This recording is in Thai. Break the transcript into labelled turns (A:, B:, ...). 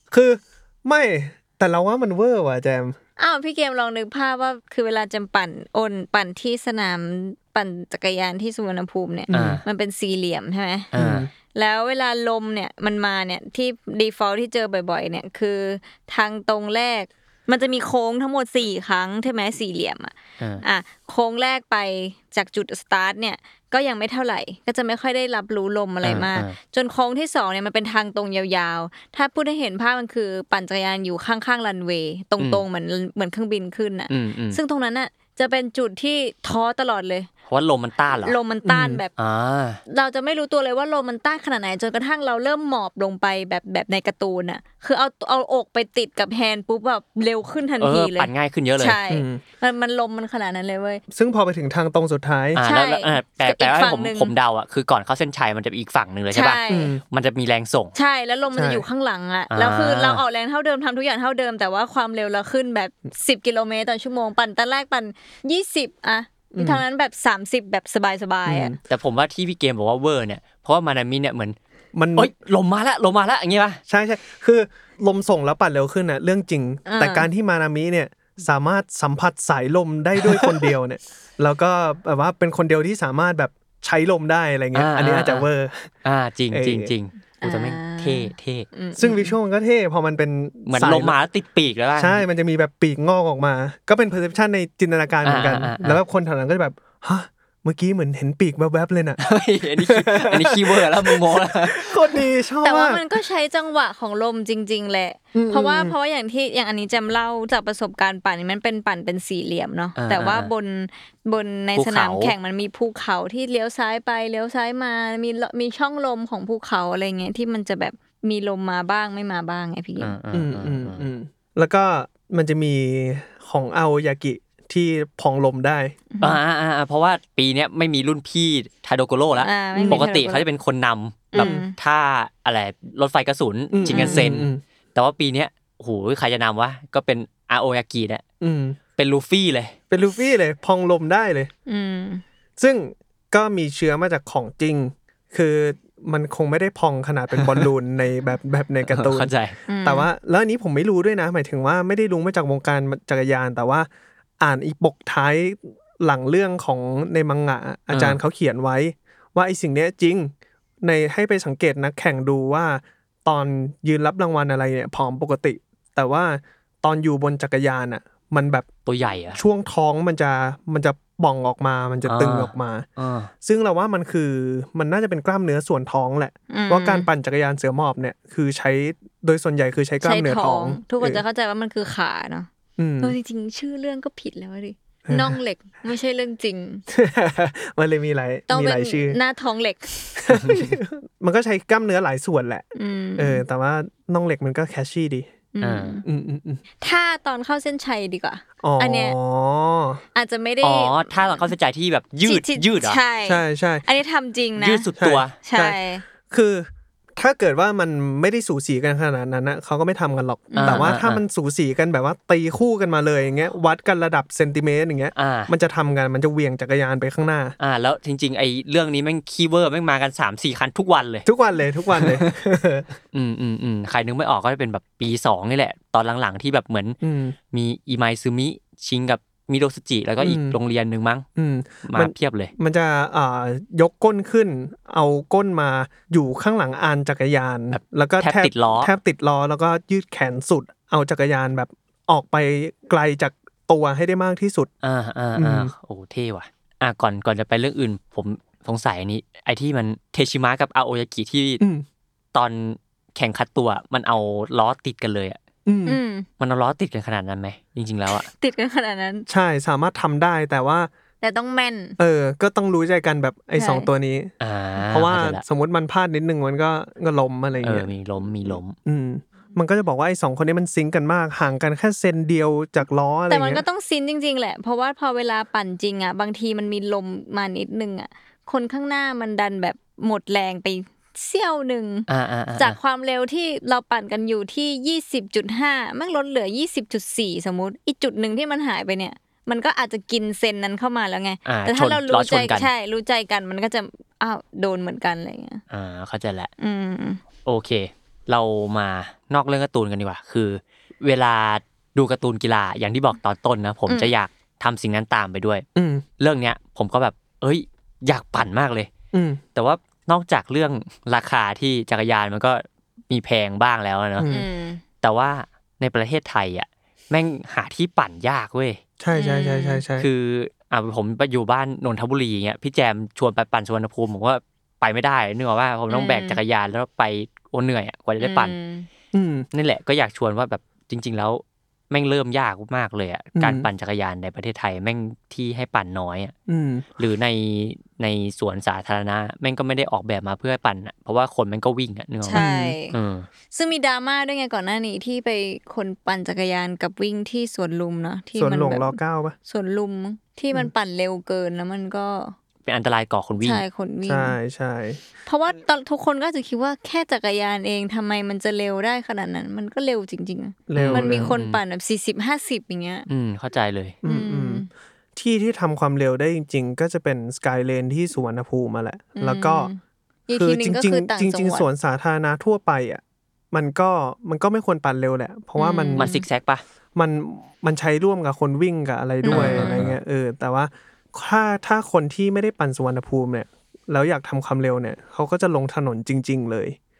A: คือไม่แต่เราว่ามันเวอร์ว่ะแจม
B: อ้าวพี่เกมลองนึกภาพว่าคือเวลาจำปั่นโอนปั่นที่สนามปั่นจักรยานที่สุวรรณภูมิเนี่ย
C: อ่า
B: มันเป็นสี่เหลี่ยมใช่ไหม
C: อ่า
B: แล้วเวลาลมเนี่ยมันมาเนี่ยที่ default ที่เจอบ่อยๆ เนี่ยคือทางตรงแรก มันจะมีโค้งทั้งหมดสี่ครั้งใช่ไหมสี่เหลี่ยมอ่ะ
C: อ่า
B: อ่ะโค้งแรกไปจากจุดสตาร์ทเนี่ยก็ยังไม่เท่าไหร่ ก็จะไม่ค่อยได้รับรู้ลมอะไรมาก
C: อ่า
B: จนโค้งที่สองเนี่ยมันเป็นทางตรงยาวๆ ถ้าพูดให้เห็นภาพมันคือปั่นจักรยานอยู่ข้างๆรันเวย์ตรงๆเหมือนเหมือนเครื่องบินขึ้นน่ะ
C: อืมอืม
B: ซึ่งตรงนั้นน่ะจะเป็นจุดที่ท้อตลอดเลย
C: เพราะว่าลมมันต้านเหรอ
B: ลมมันต้านแบบ
C: อ่า
B: เราจะไม่รู้ตัวเลยว่าลมมันต้านขนาดไหนจนกระทั่งเราเริ่มหมอบลงไปแบบแบบในการ์ตูนน่ะ คือเอาเอาอกไปติดกับแฮนด์ปุ๊บแบบเร็วขึ้นทัน
C: เออ
B: ทีเลย
C: ปั่นง่ายขึ้นเยอะเลย
B: ใช่
A: อืม
B: มันมันลมมันขนาดนั้นเลยเว้ย
A: ซึ่งพอไปถึงทางตรงสุดท้าย
C: อ่า
B: ใช่
C: แล้วแล้วอ่าแต่แต่ว่า
B: อีกฝั่ง
C: ผม
B: หนึ่ง
C: ผมเดาอ่ะคือก่อนเข้าเส้นชัยมันจะมีอีกฝั่งหนึ่งเลยใช่ป่ะ
B: ใช่
A: อืม
C: มันจะมีแรงส่ง
B: ใช่แล้วลมมัน
A: ใช่
B: จะอยู่ข้างหลังอะ
C: อ่า
B: แล้วคือเราออกแรงเท่าเดิมทำทุกอย่างเท่าเดิม แต่ว่าความเร็วเราขึ้นแบบ 10 กิโลเมตรต่อชั่วโมงปั่นตอนแรกปั่น 20 อ่ะทางนั้นแบบ 30 แบบสบายๆอ่ะ
C: แต่ผมว่าที่พี่เกมบอกว่าเวอร์เนี่ยเพราะว่ามานามิเนี่ยเหมือน
A: มัน
C: โอ๊ยลมมาแล้วลมมาแล้วอย่างเงี้ยป่ะ
A: ใช่ใช่คือลมส่งแล้วปัดเร็วขึ้นน่ะเรื่องจริง
B: า
A: แต่การที่มานามิเนี่ยสามารถสัมผัสสายลมได้ด้วยคนเดียวเนี่ย แล้วก็แบบว่าเป็นคนเดียวที่สามารถแบบใช้ลมได้อะไรเงี้ย
C: อ่า
A: อันนี้อาจจะเวอร์
C: อ่าจริง
A: เออ
C: จริงจริงกูจะไม่ง
B: อ่า
C: เท่เท่
B: อืม
A: ซึ่งวิชวลมันก็เท่พอมันเป็น
C: เหมือน
A: สย
C: ลมมาแล้วติดปีกแล้วป่ะ
A: ใช่มันจะมีแบบปีกงอกออกมา ก็เป็น perception ในจินตนาการเหมือนกัน
C: อ่าอ่าอ่า
A: แล้วแบบคนแถวนั้นก็จะแบบฮะเมื่อกี้เหมือนเห็นปีกแวบๆเลย น่ะ
C: เฮ้ยอันนี้ขี้อันนี้ขี้เวอร์แล้วมึงงงแล้ว
A: โคตรดีชอบ
B: แต่ว่าม
A: าก
B: มันก็ใช้จังหวะของลมจริง ๆ แหละ
A: อืม
B: เพราะว่า
A: อืม
B: เพราะว่าอย่างที่อย่างอันนี้จำเล่าจากประสบการณ์ปั่นนี่มันเป็นปั่นเป็นสี่เหลี่ยมเนาะ
C: อ่า
B: แต่ว่า
C: อ่า
B: บนบนใน
C: ภู
B: สนาม
C: เขา
B: แข่งมันมีภูเขาที่เลี้ยวซ้ายไปเลี้ยวซ้ายมามีมีช่องลมของภูเขาอะไรเงี้ยที่มันจะแบบมีลมมาบ้างไม่มาบ้างไงพี่เกม
C: อ่า
A: อืม
C: อ่า
A: อืม
C: อ่า
A: อืมแล้วก็มันจะมีของเอายากิที่พองลมได้
C: อ่าอ่าอ่าเพราะว่าปีเนี้ยไม่มีรุ่นพี่ทาโดโกโร่แล้ว
B: อ่าไม่มี
C: ปกติ
B: ทาโดโกโร่
C: เขาจะเป็นคนนำแบบ
B: อืม
C: ท่าอะไรรถไฟกระสุน
A: อืม
C: ชิงกันเซ็น
A: อืม
C: แต่ว่าปีเนี้ยโอ้โหใครจะนำวะก็เป็นอาโอยากิเนี่ย
A: อืม
C: เป็นลูฟี่เลย
A: เป็นลูฟี่เลยพองลมได้เลย
B: อืม
A: ซึ่งก็มีเชื้อมาจากของจริง คือมันคงไม่ได้พองขนาดเป็นบอลลูน ในแบบแบบในการ์ตูน
C: เข้าใจ
A: แต่ว่าแล้วอันนี้ผมไม่รู้ด้วยนะ หมายถึงว่าไม่ได้รู้มาจากวงการจักรยาน แต่ว่าอ่านอีปกท้ายหลังเรื่องของในมังงะอาจารย์เขาเขียนไว้ ว่าไอสิ่งเนี้ยจริงในให้ไปสังเกตนักแข่งดูว่า ตอนยืนรับรางวัลอะไรเนี่ยผอมปกติ แต่ว่าตอนอยู่บนจักรยานอ่ะ มันแบบ
C: ตัวใหญ่เหรอะ
A: ช่วงท้องมันจะมันจะป่องออกมา มันจะ
C: อ่า
A: ตึงออกมา ซึ่งเราว่ามันคือมันน่าจะเป็นกล้ามเนื้อส่วนท้องแหละ
B: อืม
A: ว่าการปั่นจักรยานเสือหมอบเนี่ยคือใช้โดยส่วนใหญ่คือใช้กล้า
B: ใช้
A: มเนื้อ
B: ท้
A: ท้
B: อ
A: อง
B: ง ทุกคนจะ
A: เออ
B: เข้าใจว่ามันคือขาเนาะ
A: อืม
B: เออจริงๆ ชื่อเรื่องก็ผิดแล้วอะดิน่องเหล็กไม่ใช่เรื่องจริง
A: มันเลยมีหลาย
B: ต้อง
A: มี
B: เป็
A: ห
B: น
A: ลายชื่อ
B: หน้าท้องเหล็ก
A: มันก็ใช้กล้ามเนื้อหลายส่วนแหละ
B: อืม
A: เออ แต่ว่าน้องเหล็กมันก็แคชชี่ดี
B: ม
C: อ่า
A: อืมอืมอืม
B: ถ้าตอนเข้าเส้นชัยดีกว่า
A: อ๋ออน
B: เนี้ย อาจจะไม่ได้
C: อ๋อ ถ้าเราเข้าใจที่แบบยืด
B: ที่ที่
C: ยืดเหรอ
B: ใช่
A: ใช่ใช่
B: อันนี้ทำจริงนะ
C: ยืดสุดตัว
B: ใช่
A: ใช่ คือถ้าเกิดว่ามันไม่ได้สูสีกันขนาดนั้นนะเขาก็ไม่ทำกันหรอก
C: อ่า
A: แต่ว่า
C: อ่า
A: ถ้า
C: อ่ามั
A: มันสูสีกันแบบว่าตีคู่กันมาเลยอย่างเงี้ยวัดกันระดับเซนติเมตรอย่างเงี้ย
C: อ่า
A: มันจะทำกันมันจะเหวี่ยงจักรยานไปข้างหน้า
C: อ่า แล้วจริง ๆ ไอ้เรื่องนี้แม่งคีย์เวอร์ดแม่งมากัน 3 4 คันทุกวันเลย
A: ทุกวันเลยทุกวันเลย
C: อืมอืมอืมใครนึกไม่ออกก็จะเป็นแบบปี 2 นี่แหละ ตอนหลัง ๆ ที่แบบเหมือน
A: อืม
C: มีอีไมซึมิชิงกับมิโดสจิ แล้วก็อีก
A: อืม
C: โรงเรียนหนึ่งมั้ง
A: อืม
C: มาม
A: น
C: เพียบเลย
A: มันจะอ่ายกก้นขึ้น เอาก้นมาอยู่ข้างหลังอานจักรยาน
C: แบบ
A: แล้วก็
C: แทบติดล้อ
A: แทบติดล้อแล้วก็ยืดแขนสุด เอาจักรยานแบบออกไปไกลจากตัวให้ได้มากที่สุด
C: อ่าอ่า
A: อื
C: อ่าม โอ้เท่ว่ะ อ่าก่อนก่อนจะไปเรื่องอื่น ผมสงสัยอันนี้ ไอ้ที่มันเทชิมะกับอาโอยากิที่
A: อืม
C: ตอนแข่งคัดตัวมันเอาล้อติดกันเลยอะ
A: อืม
B: อืม
C: มันเอาล้อติดกันขนาดนั้นไหมจริง ๆ แล้วอะ
B: ติดกันขนาดนั้น
A: ใช่สามารถทำได้แต่ว่า
B: แต่ต้องแม่น
A: เออ ก็ต้องรู้ใจกันแบบไอ้
B: ใช่
A: สองตัวนี้
C: อ่า
A: เพราะว่า
C: ข้ใจละ
A: สมมติมันพลาดนิดนึงมันก็ก็ล้มอะไร
C: เออ
A: เงี้ย
C: มีล้มมีล้ม
A: อืม มันก็จะบอกว่าไอ้สองคนนี้มันซิงค์กันมาก ห่างกันแค่เซนเดียวจากล้ออะไร
B: แต่มัน
A: เงี้
B: ก็
A: ย
B: ต้องซินจริง ๆ แหละ เพราะว่าพอเวลาปั่นจริงอ่ะ บางทีมันมีลมมานิดนึงอ่ะ คนข้างหน้ามันดันแบบหมดแรงไปเสี้ยวหนึ่ง
C: อ่าอ่อ่
B: จากความเร็วที่เราปั่นกันอยู่ที่ 20.5 มันลดเหลือ 20.4 สมมติ อีกจุดหนึ่งที่มันหายไปเนี่ย มันก็อาจจะกินเซนนั้นเข้ามาแล้วไง
C: อ่
B: แต่ถ้าเรา
C: ล้
B: รู้
C: อช
B: ใจ
C: นกัน
B: ใช่ รู้ใจกันมันก็จะ อ้าว โดนเหมือนกันอะไรเงี้ย
C: อ่าเข้าใจแล้ว
B: อืม
C: โอเค เรามานอกเรื่องการ์ตูนกันดีกว่า คือ เวลาดูการ์ตูนกีฬาอย่างที่บอกตอนต้นนะ ผม
B: อืม
C: จะอยากทำสิ่งนั้นตามไปด้วย
A: อืม
C: เรื่องเนี้ยผมก็แบบ เอ้ย อยากปั่นมากเลย
A: อืม
C: แต่ว่านอกจากเรื่องราคาที่จักรยานมันก็มีแพงบ้างแล้วอะเนอะ
A: อืม
B: อืม
C: แต่ว่าในประเทศไทยอ่ะแม่งหาที่ปั่นยากเว้ย
A: ใช่ใช่ใช่ใช่ใช่
C: คืออ่ะผมไปอยู่บ้านนนทบุรีเงี้ยพี่แจมชวนไปปั่นสุวรรณภูมิผมก็ไปไม่ได้เนื่องว่าผมต้อง
B: อืม
C: แบกจักรยานแล้วไปโอเหนื่อยอะกว่าจะได้ปั่น
A: อืม
C: นี่แหละก็อยากชวนว่าแบบจริง ๆ แล้วแม่งเริ่มยากมากเลยอะ
A: อืม
C: การปั่นจักรยานในประเทศไทยแม่งที่ให้ปั่นน้อยอะ
A: อืม
C: หรือในในสวนสาธารณะแม่งก็ไม่ได้ออกแบบมาเพื่อให้ปั่นอะเพราะว่าคนแม่งก็วิ่งอะนึกออกไหม
B: ใช่
C: เออ
B: ซึ่งมีดราม่าด้วยไงก่อนหน้านี้ที่ไปคนปั่นจักรยานกับวิ่งที่สวนลุมเนาะที่
A: ส่วน
B: มั
A: หลง
B: แบบ
A: ล้อเก้าปะ
B: สวนลุมที่มันปั่นเร็วเกินแล้วมันก็
C: เป็นอันตรายก่อคนวิ่ง
B: ใช่คนวิ่ง
A: ใช่ใช่
B: เพราะว่าตอนทุกคนก็อาจจะคิดว่าแค่จักรยานเองทำไมมันจะเร็วได้ขนาดนั้น มันก็เร็วจริงๆอะ
A: เร็ว
B: มันมี
A: เร็ว
B: คนปั่นแบบสี่สิบห้าสิบอย่างเงี้ย
C: อืมเข้าใจเลย
A: อืม
B: อื
A: อื
B: ม
A: มที่ที่ทำความเร็วได้จริง ๆ ก็จะเป็นสกายเลนที่สุวรรณภูมิมาแหละ แล้วก็
B: อีก
A: คื
B: ที
A: อ
B: หนึ
A: จ
B: งก็
A: ริง
B: คือต่าง
A: ๆจริงๆ
B: จังหวัด
A: สวนสาธารณะทั่วไปอ่ะมันก็มันก็ไม่ควรปั่นเร็วแหละ เพราะว่ามัน
B: อื
C: มันซิกแซกปะ
A: มันมันใช้ร่วมกับคนวิ่งกับอะไรด้วย
C: อืม
A: อะไรเงี้ยเออแต่ว่าถ้าถ้าคนที่ไม่ได้ปั่นสุวรรณภูมิเนี่ย แล้วอยากทำความเร็วเนี่ยเขาก็จะลงถนนจริง ๆ เลย